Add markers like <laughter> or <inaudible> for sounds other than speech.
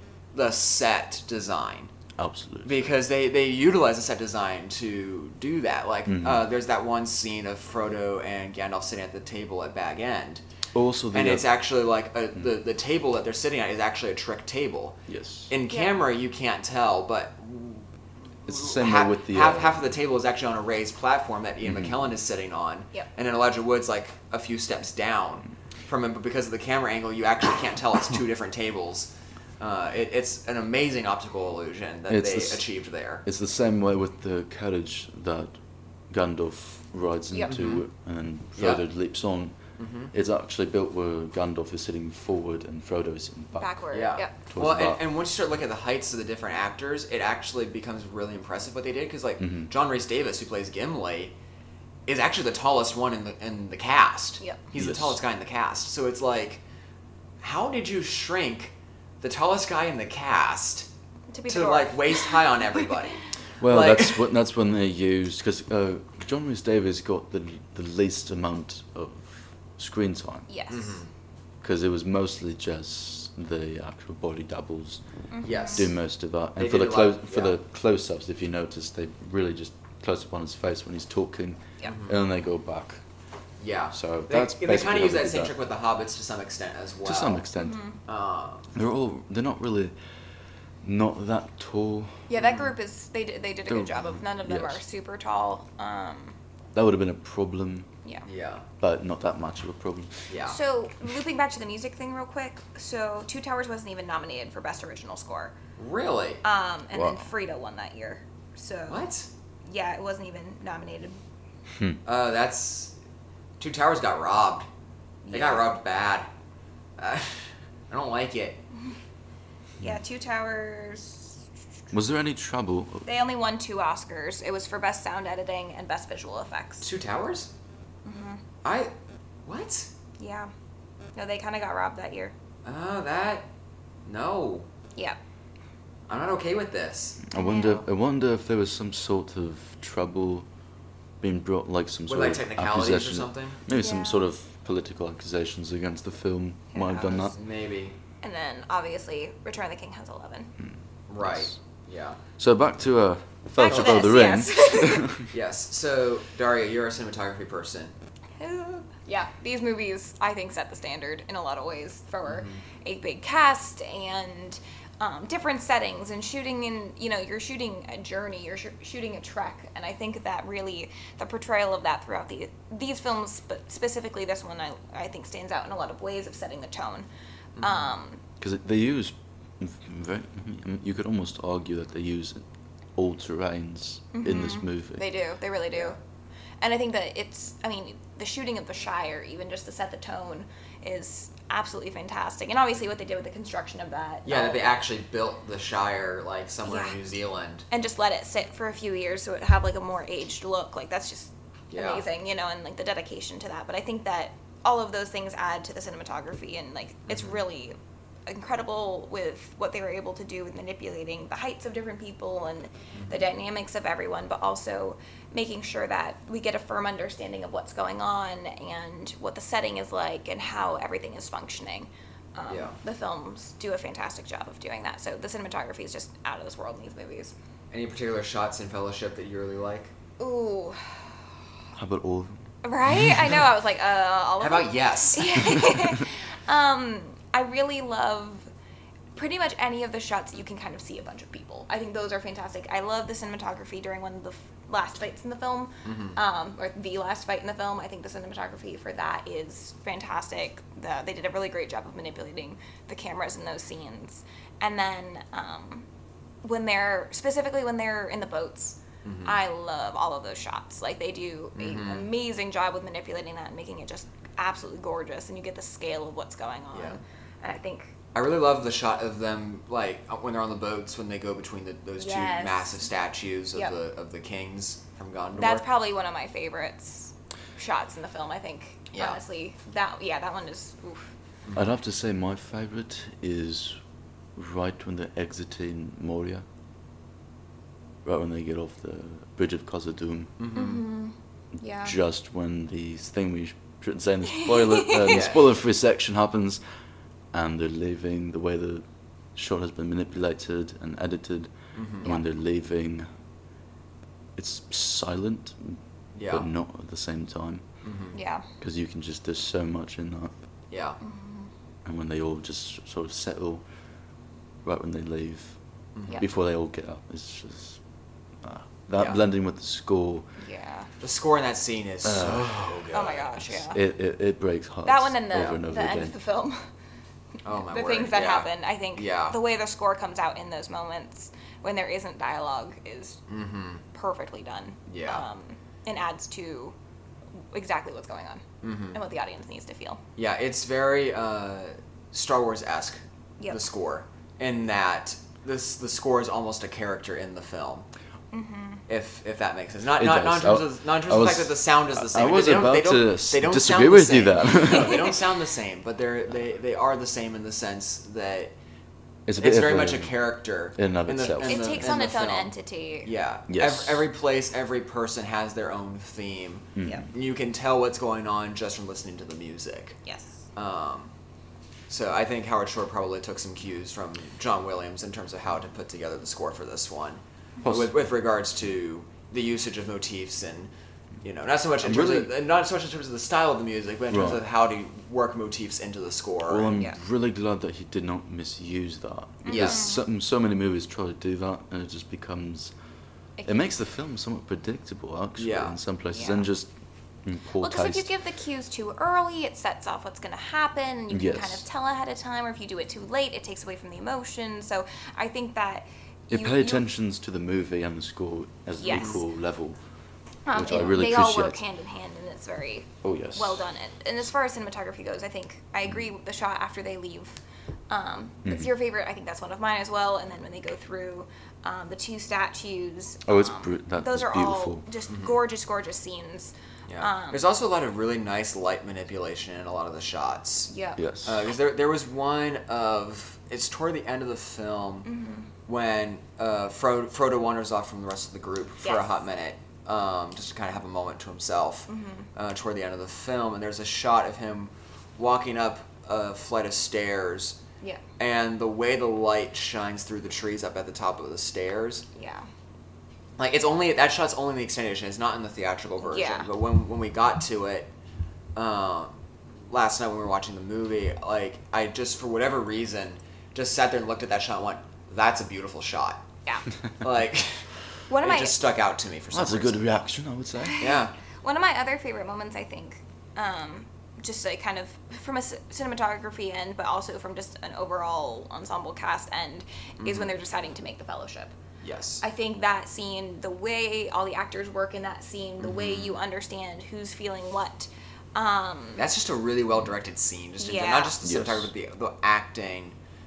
the set design Absolutely. because they they utilize the set design to do that. Like Mm-hmm. uh, there's that one scene of Frodo and Gandalf sitting at the table at Bag End. also the And it's uh, actually like a, the the table that they're sitting at is actually a trick table. yes. In Yeah. camera, you can't tell, but It's the same half, way with the half, uh, Mm-hmm. half of the table is actually on a raised platform that Ian McKellen is sitting on, Yep. and then Elijah Wood's like a few steps down from him, but because of the camera angle, you actually can't tell it's two different tables. Uh, it, it's an amazing optical illusion that It's they the s- achieved there. It's the same way with the carriage that Gandalf rides Yeah. into Mm-hmm. and then Yeah. Frodo leaps on. Mm-hmm. It's actually built where Gandalf is sitting forward and Frodo is sitting back. Backward. Yeah. Yep. Towards Well, the and, back. and once you start looking at the heights of the different actors, it actually becomes really impressive what they did because like Mm-hmm. John Rhys Davis, who plays Gimli, is actually the tallest one in the in the cast. Yep. He's Yes. the tallest guy in the cast. So it's like, how did you shrink the tallest guy in the cast To be the to dwarf. like waist high on everybody? Well, Like- that's <laughs> what that's when they used because uh, John Rhys Davies got the the least amount of screen time Yes. Mm-hmm. Mm-hmm. because it was mostly just the actual body doubles Mm-hmm. yes. do most of that, and They for the did a lot, close for yeah. the close ups, if you notice, they really just close up on his face when he's talking, Yeah. and then they go back. Yeah. So Mm-hmm. they, that's they kind basically of how use they that did same that. trick with the hobbits to some extent as well. To some extent, Mm-hmm. Um, they're all they're not really not that tall. Yeah, that group is they did, they did a They're- good job of none of them yes. are super tall. Um, That would have been a problem, yeah. yeah. but not that much of a problem. Yeah. So looping back to the music thing real quick. So Two Towers wasn't even nominated for best original score. really? Um, and Wow. then Frida won that year. So what? yeah, it wasn't even nominated. Uh, that's Two Towers got robbed. They got Yeah. robbed bad. Uh, <laughs> I don't like it. Yeah, Two Towers. Was there any trouble? They only won two Oscars. It was for best sound editing and best visual effects. Two Towers? Mm-hmm. I. What? Yeah. No, they kind of got robbed that year. Oh, that. No. Yeah. I'm not okay with this. I wonder. I wonder if there was some sort of trouble being brought, like some With sort like of technicalities or accusation. something? Maybe Yeah. some sort of political accusations against the film Who might have done knows? that. Maybe. And then obviously Return of the King has 11. Right. Yes. <laughs> Yeah. So back to uh, Back Fellowship to of the Ring. this, <laughs> <laughs> Yes. So, Daria, you're a cinematography person. yeah, these movies I think set the standard in a lot of ways Mm-hmm. for a big cast and um, different settings and shooting in you know you're shooting a journey, you're sh- shooting a trek, and I think that really the portrayal of that throughout the these films, but specifically this one, I I think stands out in a lot of ways of setting the tone. Mm-hmm. Um, Because they use, very, I mean, you could almost argue that they use all terrains in this movie. Mm-hmm. They do. They really do. And I think that it's, I mean, the shooting of the Shire, even just to set the tone, is absolutely fantastic. And obviously, what they did with the construction of that. Yeah, that they um, actually built the Shire like somewhere Yeah. in New Zealand. And just let it sit for a few years so it had like a more aged look. Like, that's just Yeah. amazing, you know, and like the dedication to that. But I think that all of those things add to the cinematography, and like, Mm-hmm. it's really incredible with what they were able to do with manipulating the heights of different people and Mm-hmm. the dynamics of everyone, but also making sure that we get a firm understanding of what's going on and what the setting is like and how everything is functioning. Um, Yeah. The films do a fantastic job of doing that. So the cinematography is just out of this world in these movies. Any particular shots in Fellowship that you really like? Ooh, How about all? of them? right? I know. I was like, uh, all How of about <laughs> yes? um, I really love pretty much any of the shots that you can kind of see a bunch of people. I think those are fantastic. I love the cinematography during one of the f- last fights in the film, Mm-hmm. um, or the last fight in the film. I think the cinematography for that is fantastic. The, they did a really great job of manipulating the cameras in those scenes. And then um, when they're specifically when they're in the boats. Mm-hmm. I love all of those shots. Like they do an amazing job with manipulating that and making it just absolutely gorgeous, and you get the scale of what's going on. Yeah. And I think I really love the shot of them, like uh, when they're on the boats, when they go between the, those two Yes. massive statues of Yep. the of the kings from Gondor. that's probably one of my favorites shots in the film. I think Yeah. honestly, that yeah, that one is. Oof. I'd have to say my favorite is right when they're exiting Moria. Right when they get off the bridge of Khazad-dûm. Mm-hmm. Yeah. Just when the thing we shouldn't say in the spoiler, <laughs> uh, the spoiler-free section happens, and they're leaving the way the shot has been manipulated and edited, Mm-hmm. Mm-hmm. and when they're leaving, it's silent, yeah, Mm-hmm. but not at the same time, yeah. because you can just there's so much in that. yeah, and when they all just sort of settle right when they leave Yeah. before they all get up it's just Uh, that Mm-hmm. Yeah. blending with the score, Yeah. The score in that scene is so good. Oh my gosh. Yeah. it, it, it breaks hearts that one and the, over and over the end again. of the film. Oh my <laughs> the word, things that yeah. happen. I think Yeah. the way the score comes out in those moments when there isn't dialogue is Mm-hmm. perfectly done. Yeah. Um, and adds to exactly what's going on Mm-hmm. and what the audience needs to feel. Yeah, it's very uh, Star Wars esque. Yep. The score in that this the score is almost a character in the film. Mm-hmm. If if that makes sense, not It not, not in terms does. I- of not in terms I of the was- fact that the sound is I- the same. I was they don't, they about don't, to they don't disagree sound the with same. you there. No, they <laughs> don't sound the same, but they're they, they are the same in the sense that It's, a bit it's of very much a a- character in and of the- itself. in it the- takes in on the its own film. entity. Yeah. Yes. Mm. Ev- every place, every person has their own theme. Yeah. You can tell what's going on just from listening to the music. Yes. Um, so I think Howard Shore probably took some cues from John Williams in terms of how to put together the score for this one, Plus- with, with regards to the usage of motifs and you know not so much in I'm terms really- of, not so much in terms of the style of the music, but in terms Right. of how to work motifs into the score. Well, I'm Yeah. really glad that he did not misuse that because Yeah. so, so many movies try to do that, and it just becomes it makes the film somewhat predictable actually Yeah. in some places Yeah. and just in poor Well, because if taste. you give the cues too early, it sets off what's going to happen. and You can kind Yes. of tell ahead of time, or if you do it too late, it takes away from the emotion. So I think that it you- pay you- attentions to the movie and the score as an Yes. equal level. um, which I it- really they all work appreciate. hand in hand, and it's very Oh yes. well done. And- And as far as cinematography goes, I think I agree with the shot after they leave. Um, Mm-hmm. It's your favorite. I think that's one of mine as well. And then when they go through um, the two statues, Oh, it's um, brut- that those was are all beautiful. Mm-hmm. just gorgeous, gorgeous scenes. Yeah. Um, There's also a lot of really nice light manipulation in a lot of the shots. yeah. Yes. because there, there was one of it's toward the end of the film Mm-hmm. when uh, Frodo, Frodo wanders off from the rest of the group for a Yes. hot minute, um, just to kind of have a moment to himself. Mm-hmm. Uh, toward the end of the film, and there's a shot of him walking up a flight of stairs, Yeah. and the way the light shines through the trees up at the top of the stairs, Yeah. like it's only that shot's only in the extended edition. It's not in the theatrical version. Yeah. But when when we got to it, um, last night when we were watching the movie, like I just for whatever reason just sat there and looked at that shot and went, "That's a beautiful shot." <laughs> Yeah. Like <laughs> One of it my just stuck out to me for some That's a reason. good reaction, I would say. Yeah. One of my other favorite moments, I think, um, just like kind of from a c- cinematography end, but also from just an overall ensemble cast end, is Mm-hmm. when they're deciding to make the fellowship. Yes. I think that scene, the way all the actors work in that scene, the way Mm-hmm. you understand who's feeling what. Um, That's just a really well directed scene. Just in, Yeah. not just the Yes. cinematography, but the, the acting,